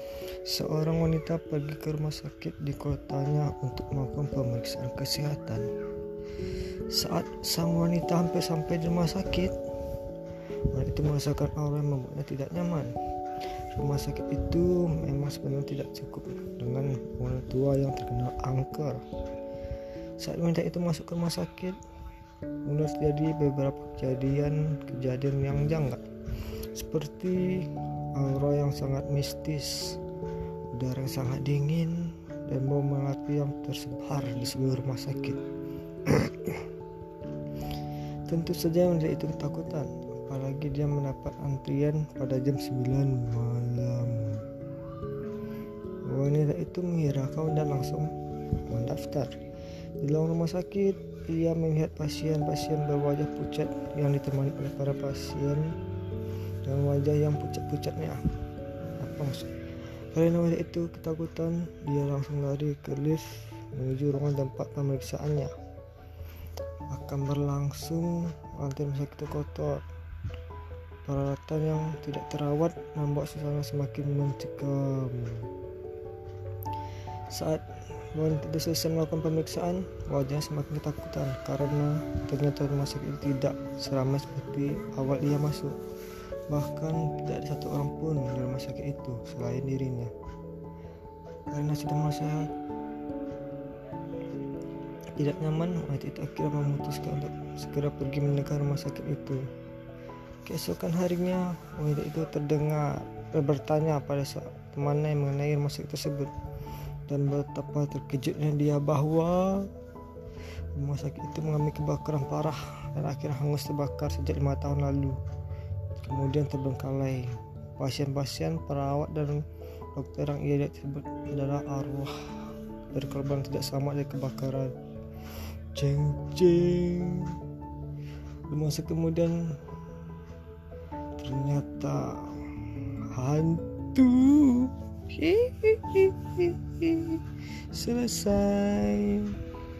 Seorang wanita pergi ke rumah sakit di kotanya untuk melakukan pemeriksaan kesehatan. Saat sang wanita hampir sampai di rumah sakit Wanita itu merasakan aura yang membuatnya tidak nyaman. Rumah sakit itu memang sebenarnya tidak cukup dengan orang tua yang terkena angker saat wanita itu masuk ke rumah sakit, mulai terjadi beberapa kejadian-kejadian yang janggal, seperti aura yang sangat mistis, udara yang sangat dingin, dan bau melati yang tersebar di seluruh rumah sakit. Tentu saja wanita itu ketakutan, apalagi dia mendapat antrian pada jam 9 malam. Wanita itu mengira kau dan langsung mendaftar. Di dalam rumah sakit, ia melihat pasien-pasien berwajah pucat yang ditemani oleh para pasien dan wajah yang pucat-pucatnya. Apa maksud? Karena wanita itu ketakutan, dia langsung lari ke lift menuju ruangan tempat pemeriksaannya. Akan berlangsung lantai rumah sakit itu kotor. Peralatan yang tidak terawat membuat suasana semakin mencekam. Saat itu selesai melakukan pemeriksaan, wajah semakin ketakutan karena ternyata rumah sakit itu tidak seramai seperti awal ia masuk. Bahkan tidak ada satu orang pun di rumah sakit itu selain dirinya. Karena sudah merasa tidak nyaman, wanita itu akhirnya memutuskan untuk segera pergi meninggalkan rumah sakit itu. Keesokan harinya, wanita itu terdengar bertanya pada temannya mengenai rumah sakit tersebut dan betapa terkejutnya dia bahwa rumah sakit itu mengalami kebakaran parah dan akhirnya hangus terbakar sejak lima tahun lalu. Kemudian terbengkalai. Pasien-pasien, perawat dan dokter yang ia tersebut adalah arwah dari korban tidak selamat dari kebakaran. Jeng jeng. Masa kemudian ternyata hantu. Selesai.